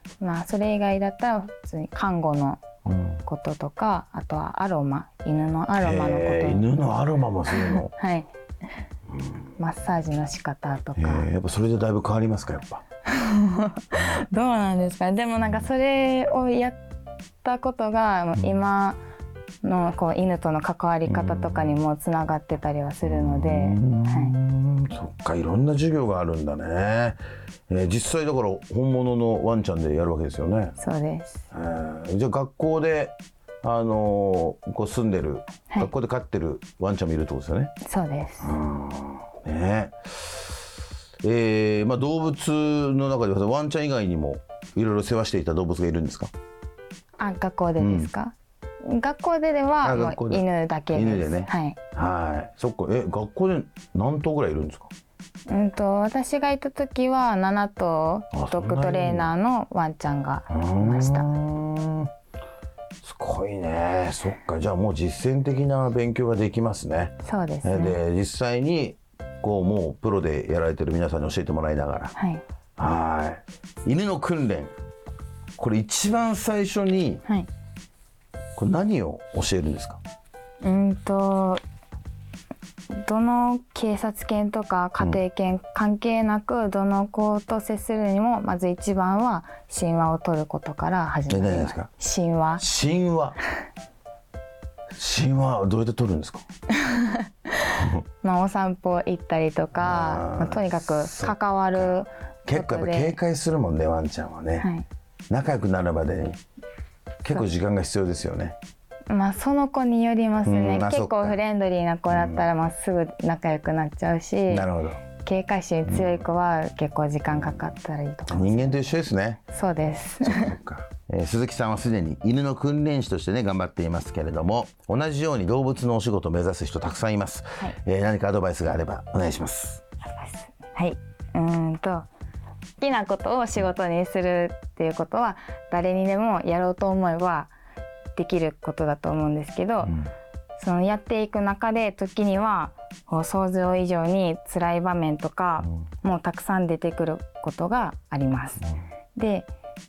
まあ、それ以外だったら普通に看護のうん、こととかあとはアロマ犬のアロマのこと犬のアロマもするの。はい、マッサージの仕方とかえー、やっぱそれでだいぶ変わりますかやっぱ。どうなんですかねでもなんかそれをやったことが、ん今のこう犬との関わり方とかにもつながってたりはするので、うーんそっかいろんな授業があるんだね。えー実際だから本物のワンちゃんでやるわけですよね。そうです。えーじゃあ学校であのーこう住んでる、はいここで飼ってるワンちゃんもいるってことですよね。そうです。ねえーまあ、動物の中ではワンちゃん以外にもいろいろ世話していた動物がいるんですかあ、学校でですか。学校でであはも学校うで犬だけです。犬でねはい。はいそっかえ学校で何頭ぐらいいるんですかうんと私がいた時は7頭あドッグトレーナーのワンちゃんがいましたう。ーんすごいねそっかじゃあもう実践的な勉強ができますねそうですえね。で実際にこうもうプロでやられてる皆さんに教えてもらいながらはいはい犬の訓練これ一番最初にはい。これ何を教えるんですかうんとどの警察犬とか家庭犬関係なくどの子と接するにもまず一番は神話を取ることから始まえ何りでますかす。神話神話神話はどうやって取るんですかまあお散歩行ったりとあかーまあとにかくそっか関わる結構やっぱ警戒するもんねワンちゃんはね、はい。仲良くなるまでに結構時間が必要ですよねまあその子によりますねうんあ。そ結っか構フレンドリーな子だったらまあすぐ仲良くなっちゃうし、なるほど警戒心強い子は結構時間かかったりとか。人間と一緒ですねそうです。えー鈴木さんはすでに犬の訓練士としてね頑張っていますけれども同じように動物のお仕事を目指す人たくさんいます、はいえー何かアドバイスがあればお願いします はい。うーんと好きなことを仕事にするっていうことは誰にでもやろうと思えばできることだと思うんですけど、んそのやっていく中で時にはこう想像以上に辛い場面とか、もうたくさん出てくることがあります。で、